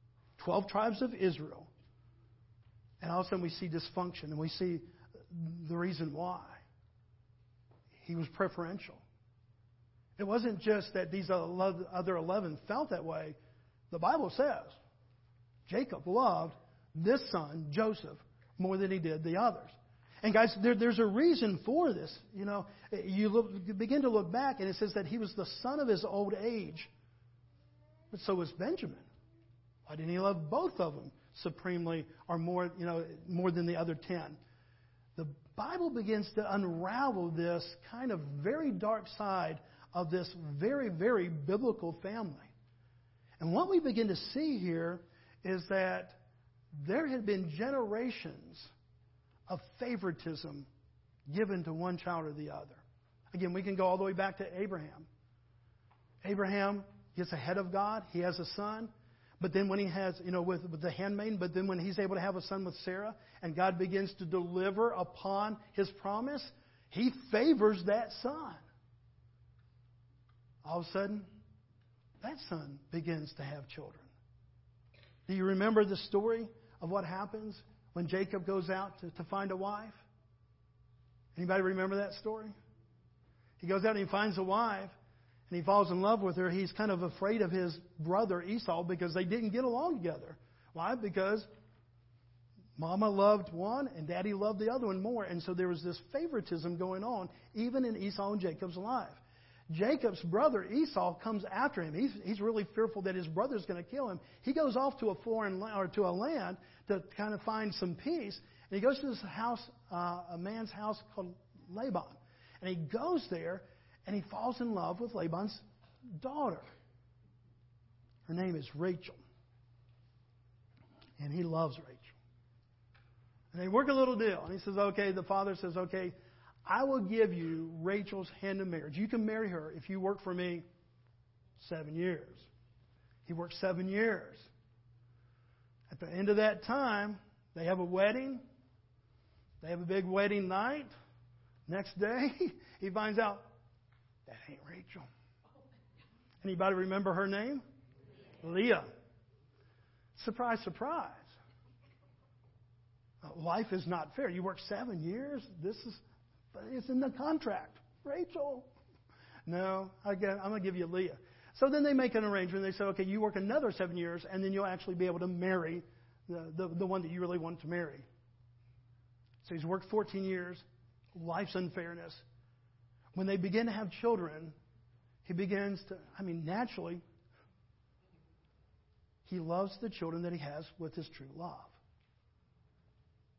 12 tribes of Israel. And all of a sudden we see dysfunction and we see the reason why. He was preferential. It wasn't just that these other 11 felt that way. The Bible says Jacob loved this son, Joseph, more than he did the others. And guys, there, there's a reason for this. You know, you look, begin to look back, and it says that he was the son of his old age. But so was Benjamin. Why didn't he love both of them supremely, or more, you know, more than the other ten? The Bible begins to unravel this kind of very dark side of this very, very biblical family. And what we begin to see here is that there had been generations of favoritism given to one child or the other. Again, we can go all the way back to Abraham. Abraham gets ahead of God. He has a son. But then when he has, you know, with, with the handmaiden, but then when he's able to have a son with Sarah, and God begins to deliver upon his promise, he favors that son. All of a sudden, that son begins to have children. Do you remember the story of what happens when Jacob goes out to, to find a wife? Anybody remember that story? He goes out and he finds a wife and he falls in love with her. He's kind of afraid of his brother Esau because they didn't get along together. Why? Because Mama loved one and Daddy loved the other one more. And so there was this favoritism going on even in Esau and Jacob's life. Jacob's brother Esau comes after him. He's, he's really fearful that his brother's going to kill him. He goes off to a foreign land, or to a land to kind of find some peace. And he goes to this house, uh, a man's house called Laban. And he goes there and he falls in love with Laban's daughter. Her name is Rachel. And he loves Rachel. And they work a little deal. And he says, okay, the father says, okay, I will give you Rachel's hand in marriage. You can marry her if you work for me seven years. He worked seven years. At the end of that time, they have a wedding. They have a big wedding night. Next day, he finds out that ain't Rachel. Anybody remember her name? Leah. Surprise, surprise. Uh, life is not fair. You work seven years. This is but it's in the contract. Rachel. No, again, I'm going to give you Leah. So then they make an arrangement. They say, okay, you work another seven years, and then you'll actually be able to marry the, the, the one that you really want to marry. So he's worked 14 years. Life's unfairness. When they begin to have children, he begins to, I mean, naturally, he loves the children that he has with his true love.